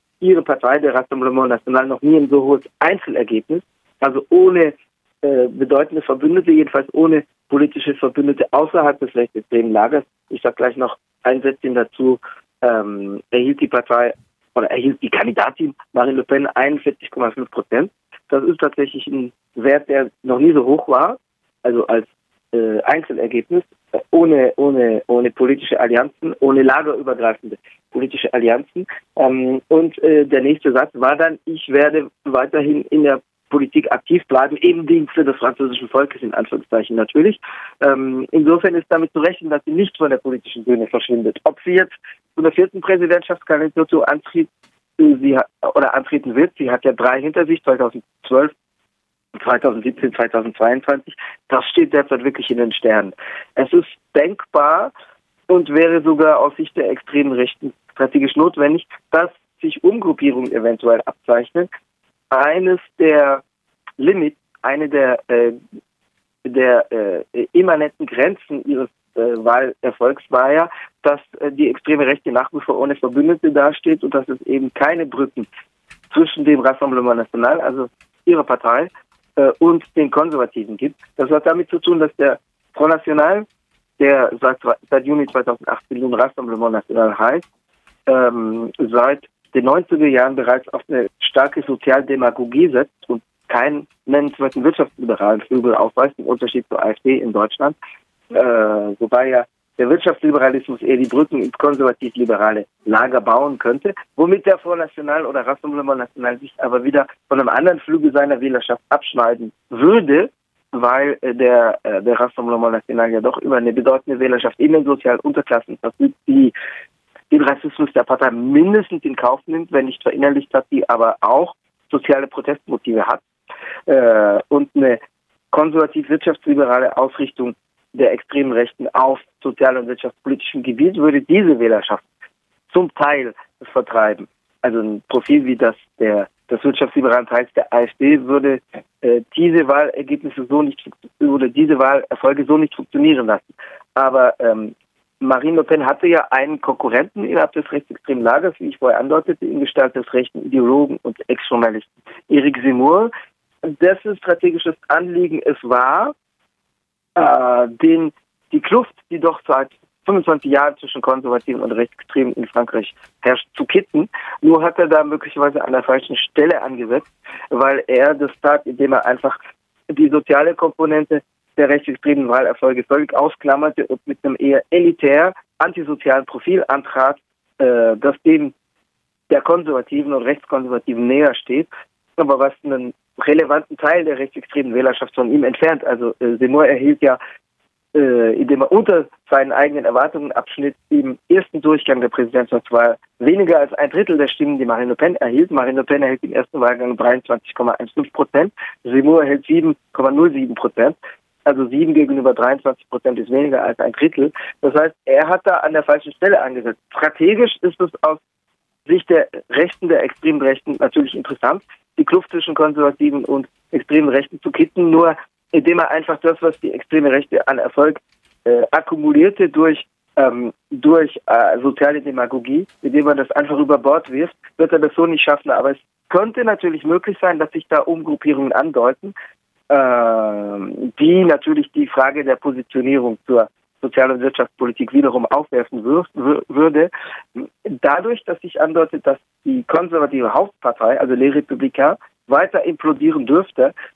ihre Partei, der Rassemblement National, noch nie ein so hohes Einzelergebnis, also ohne äh, bedeutende Verbündete, jedenfalls ohne politische Verbündete außerhalb des rechtsextremen Lagers. Ich sage gleich noch ein Sätzchen dazu, ähm, erhielt die Partei oder erhielt die Kandidatin Marine Le Pen 41,5 Prozent. Das ist tatsächlich ein Wert, der noch nie so hoch war also als äh, Einzelergebnis, äh, ohne, ohne, ohne politische Allianzen, ohne lagerübergreifende politische Allianzen. Ähm, und äh, der nächste Satz war dann, ich werde weiterhin in der Politik aktiv bleiben, im Dienste des französischen Volkes, in Anführungszeichen natürlich. Ähm, insofern ist damit zu rechnen, dass sie nicht von der politischen Bühne verschwindet. Ob sie jetzt zu der vierten Präsidentschaftskandidatur antritt, sie oder antreten wird, sie hat ja drei hinter sich, 2012, 2017, 2022. Das steht derzeit wirklich in den Sternen. Es ist denkbar und wäre sogar aus Sicht der extremen Rechten strategisch notwendig, dass sich Umgruppierungen eventuell abzeichnen. Eines der Limits, eine der, äh, der äh, immanenten Grenzen ihres äh, Wahlerfolgs war ja, dass äh, die extreme Rechte nach wie vor ohne Verbündete dasteht und dass es eben keine Brücken zwischen dem Rassemblement National, also ihrer Partei, äh, und den Konservativen gibt. Das hat damit zu tun, dass der Front National, der seit, seit Juni 2018 nun Rassemblement National heißt, ähm, seit den 90er Jahren bereits auf eine starke Sozialdemagogie setzt und keinen nennenswerten wirtschaftsliberalen Flügel aufweist, im Unterschied zur AfD in Deutschland. Äh, wobei ja der Wirtschaftsliberalismus eher die Brücken ins konservativ-liberale Lager bauen könnte, womit der Front National oder Rassemblement National sich aber wieder von einem anderen Flügel seiner Wählerschaft abschneiden würde, weil äh, der, äh, der Rassemblement National ja doch über eine bedeutende Wählerschaft in den sozialen Unterklassen verfügt, die den Rassismus der Partei mindestens in Kauf nimmt, wenn nicht verinnerlicht hat, die aber auch soziale Protestmotive hat äh, und eine konservativ-wirtschaftsliberale Ausrichtung der extremen Rechten auf sozial- und wirtschaftspolitischem Gebiet würde diese Wählerschaft zum Teil vertreiben. Also ein Profil wie das der des wirtschaftsliberalen Teils der AfD würde äh, diese Wahlergebnisse so nicht oder diese Wahlerfolge so nicht funktionieren lassen. Aber ähm, Marine Le Pen hatte ja einen Konkurrenten innerhalb des rechtsextremen Lagers, wie ich vorher andeutete, in Gestalt des rechten Ideologen und Ex-Journalisten Eric Zemmour, dessen strategisches Anliegen es war, äh, den, die Kluft, die doch seit 25 Jahren zwischen Konservativen und Rechtsextremen in Frankreich herrscht, zu kitten. Nur hat er da möglicherweise an der falschen Stelle angesetzt, weil er das tat, indem er einfach die soziale Komponente der rechtsextremen Wahlerfolge völlig ausklammerte und mit einem eher elitär antisozialen Profil antrat, äh, das dem der Konservativen und Rechtskonservativen näher steht, aber was einen relevanten Teil der rechtsextremen Wählerschaft von ihm entfernt. Also äh, Seymour erhielt ja, äh, indem er unter seinen eigenen Erwartungen abschnitt, im ersten Durchgang der Präsidentschaftswahl weniger als ein Drittel der Stimmen, die Marine Le Pen erhielt. Marine Le Pen erhielt im ersten Wahlgang 23,15 Prozent, Seymour erhielt 7,07 Prozent. Also sieben gegenüber 23 Prozent ist weniger als ein Drittel. Das heißt, er hat da an der falschen Stelle angesetzt. Strategisch ist es aus Sicht der Rechten, der extremen Rechten natürlich interessant, die Kluft zwischen konservativen und extremen Rechten zu kitten, nur indem er einfach das, was die extreme Rechte an Erfolg äh, akkumulierte durch ähm, durch äh, soziale Demagogie, indem er das einfach über Bord wirft, wird er das so nicht schaffen. Aber es könnte natürlich möglich sein, dass sich da Umgruppierungen andeuten, äh, die natürlich die Frage der Positionierung zur Sozial- und Wirtschaftspolitik wiederum aufwerfen würde, dadurch, dass sich andeutet, dass die konservative Hauptpartei, also Les Républicains, weiter implodieren dürfte,